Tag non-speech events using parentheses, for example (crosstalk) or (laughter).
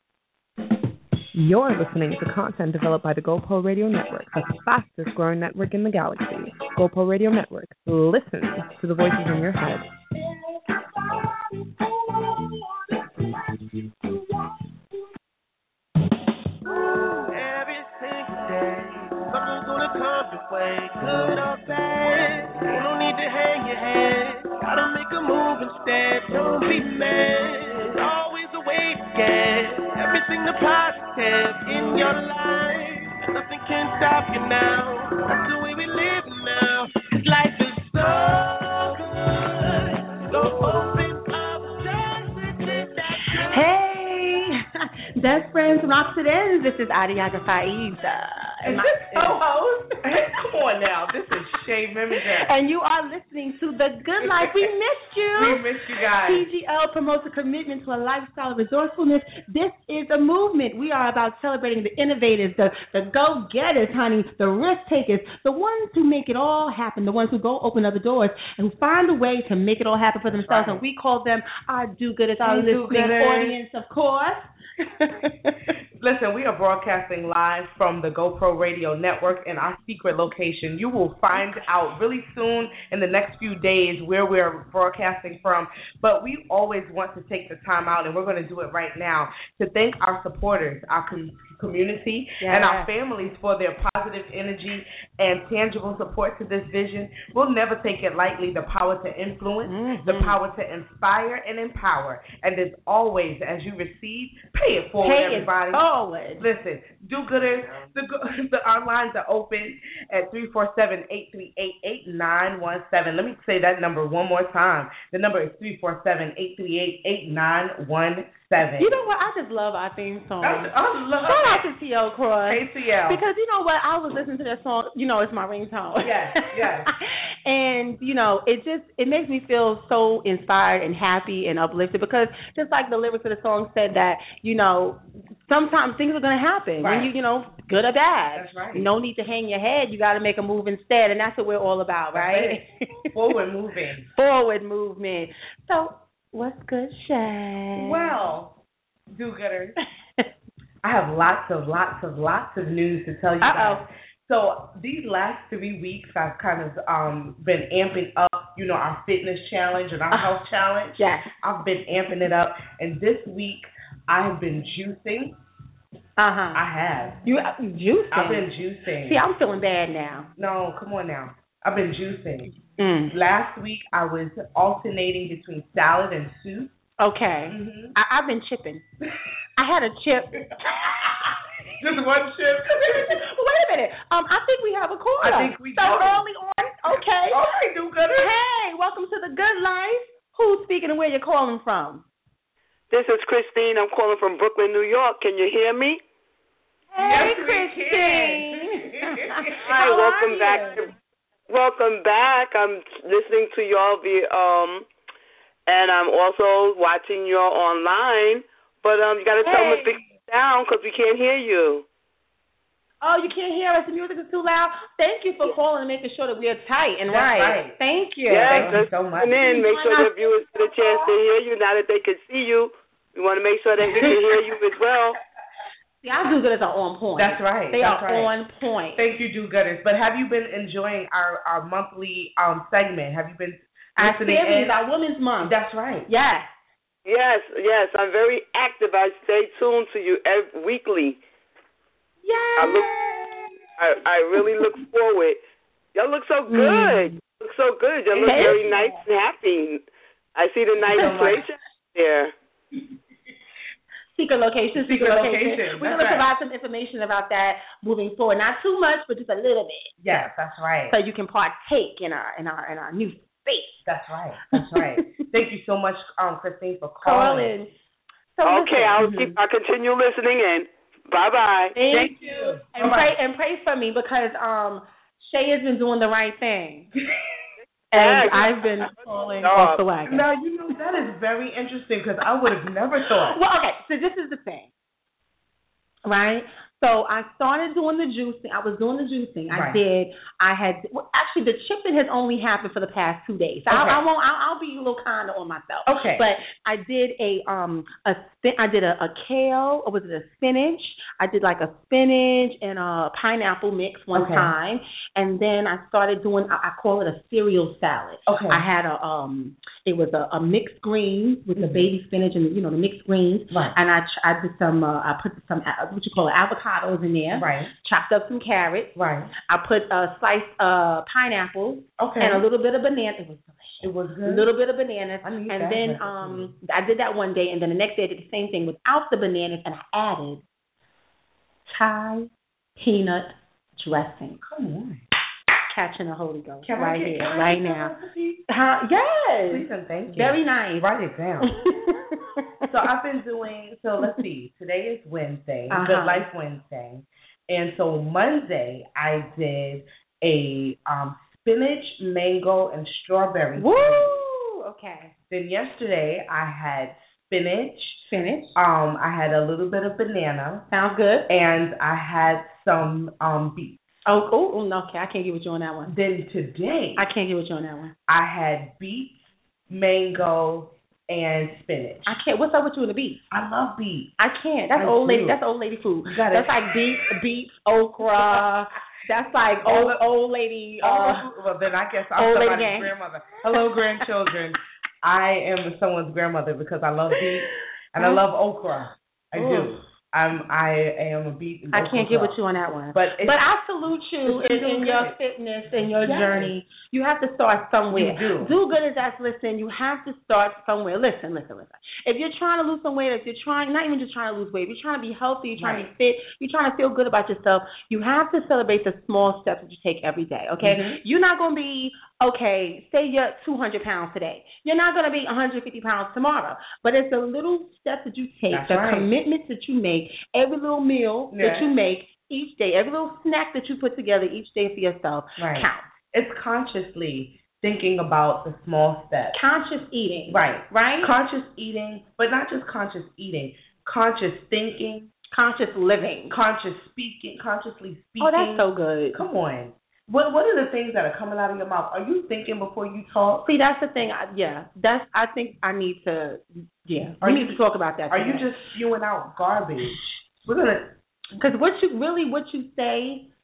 You're listening to content developed by the GoPro Radio Network, the fastest growing network in the galaxy. GoPro Radio Network. Listen to the voices in your head. Every single day, something's gonna come your way, good or bad. You don't need to hang your head. Gotta make a move instead. Don't be mad. There's always a way to get everything the positive in your life. And nothing can stop you now. That's the way we live now. 'Cause life is so good. So open up just a little bit. Hey, (laughs) best friends from opposite ends. This is Adiaga Faiza. Is And this I- co-host? Come on now, this is Shay Remington. And you are listening to The Good Life. We missed you. We miss you guys. TGL promotes a commitment to a lifestyle of resourcefulness. This is a movement. We are about celebrating the innovators, the, the go getters, honey, the risk takers, the ones who make it all happen, the ones who go open other doors and who find a way to make it all happen for themselves. right. And we call them our do gooders, our Do-gooders. listening audience, of course. (laughs) Listen, we are broadcasting live from the GoPro Radio Network in our secret location. You will find out really soon in the next few days where we're broadcasting from. But we always want to take the time out, and we're going to do it right now, to thank our supporters, our com- community, and our families for their positive energy and tangible support to this vision. We'll never take it lightly the power to influence, the power to inspire and empower. And as always, as you receive, pay it forward, Pay it everybody. forward. Listen, do gooders. The, go- (laughs) the our lines are open at 347-838-8917. Let me say that number one more time. The number is 347-838-8917. You know what? I just love our theme song. I, I love Shout out it. to T.O. Cross. KCL. Because you know what, I was listening to that song. You know, it's my ringtone. Yes, yes. (laughs) and you know, it just it makes me feel so inspired and happy and uplifted because just like the lyrics of the song said that you know sometimes things are gonna happen Right. when you you know good or bad. That's right. No need to hang your head. You got to make a move instead, and that's what we're all about, right? forward moving. Forward movement. So what's good, Shay? (laughs) Well, do gooders. I have lots of lots of lots of news to tell you Uh-oh. guys. So these last three weeks, I've kind of um been amping up, you know, our fitness challenge and our health challenge. yes. I've been amping it up, and this week I have been juicing. Uh huh. I have. You juicing. I've been juicing. See, I'm feeling bad now. no, come on now. I've been juicing. Mm. Last week I was alternating between salad and soup. Okay. Mm-hmm. I, I've been chipping. I had a chip. (laughs) Just one chip. (laughs) Wait a minute. Um, I think we have a caller. I think we Oh, so do. early on. Okay. All right, do gooder. Hey, welcome to the Good Life. Who's speaking and where you're calling from? This is Christine. I'm calling from Brooklyn, New York. Can you hear me? Hey, Yes, we Christine. (laughs) can. Hi, How are welcome back. you? To, welcome back. I'm listening to y'all via um, and I'm also watching y'all online. But um, you got to tell them to Hey. fix it down because we can't hear you. Oh, you can't hear us. The music is too loud. Thank you for calling and making sure that we are tight and That's right. Thank you. yes, Thank you let's so much. tune in. Make sure the viewers get a chance to hear you. Now that they can see you, we want to make sure that we can hear you as (laughs) well. See, our do-gooders are on point. That's right. They That's are right. on point. Thank you, do gooders. But have you been enjoying our, our monthly um segment? Have you been Our listening series, in? our Women's Month. That's right. Yes. Yes, yes, I'm very active. I stay tuned to you every, weekly. Yay. I look, I, I really look forward. Y'all look so good. Look so good. Y'all Mm. look Thank very nice and happy. I see the nice so much. place there. Secret location, secret, Secret location. location, We're that's going to right. provide some information about that moving forward. Not too much, but just a little bit, Yes, that's right. so you can partake in our in our in our new space. That's right. That's (laughs) right. Thank you so much, um, Christine, for Call calling. in. So Okay, listen, Mm-hmm. I'll keep. I continue listening in. Bye bye. Thank thank, you, you. and pray and pray for me because um Shay has been doing the right thing, (laughs) and Yes. I've been falling Good off job. the wagon. Now you know that is very interesting because I would have never thought. Well, okay, so this is the thing, right? So I started doing the juicing. I was doing the juicing. I Right. did. I had well, actually the chipping has only happened for the past two days. So Okay. I, I won't. I'll, I'll be a little kinder on myself. Okay. But I did a um a spin. I did a, a kale. Or was it a spinach? I did like a spinach and a pineapple mix one Okay. time, and then I started doing. I, I call it a cereal salad. Okay. I had a um. It was a, a mixed greens with the baby spinach and you know the mixed greens. Right. And I tr- I did some. Uh, I put some uh, what you call it, avocados in there. Right. Chopped up some carrots. Right. I put uh, sliced uh pineapple Okay. and a little bit of banana. It was delicious. It was A good. little bit of bananas, I need and that then recipe. um, I did that one day, and then the next day I did the same thing without the bananas, and I added Thai peanut dressing. Come on. Catching the Holy Ghost Can right I get, here, can I right get that now. recipe? Huh? Yes, Please and thank you. very nice. Write it (laughs) down. so (laughs) I've been doing. So let's see. Today is Wednesday, Uh-huh. Good Life Wednesday, and so Monday I did a um, spinach, mango, and strawberry. Woo! Okay. Then yesterday I had spinach. Spinach. Um, I had a little bit of banana, Sounds good. and I had some um beets. Oh, oh, oh, no, okay. I can't get with you on that one. Then today I can't get with you on that one. I had beets, mango, and spinach. I can't. What's up with you and the beets? I love beets. I can't. That's I old do. lady. That's old lady food. You gotta- That's like beets, beets, okra. (laughs) That's like old old lady. Uh, Oh, well, then I guess I'm old lady somebody's gang. grandmother. Hello, (laughs) grandchildren. I am someone's grandmother because I love beets and I love okra. I do. Ooh. I'm I am a beet. And I okra can't get with girl. you on that one. But it's, But I salute you It's been in, in doing your good. fitness and your Yes. journey. You have to start somewhere. You do. good as us. Listen, you have to start somewhere. Listen, listen, listen. If you're trying to lose some weight, if you're trying, not even just trying to lose weight, if you're trying to be healthy, you're trying to be fit, you're trying to feel good about yourself, you have to celebrate the small steps that you take every day, okay? Mhm. You're not going to be, okay, say you're 200 pounds today. You're not going to be 150 pounds tomorrow. But it's the little steps that you take, That's the right. commitments that you make, every little meal Yeah. that you make each day, every little snack that you put together each day for yourself right. counts. It's consciously thinking about the small steps. Conscious eating. Right. Right? Conscious eating, but not just conscious eating. Conscious thinking, Conscious living. conscious speaking, consciously speaking. Oh, that's so good. Come on. What What are the things that are coming out of your mouth? Are you thinking before you talk? See, that's the thing. I, yeah, that's. I think I need to. Yeah, Are we you- need to talk about that. Are you just spewing out garbage? We're gonna because what you really what you say,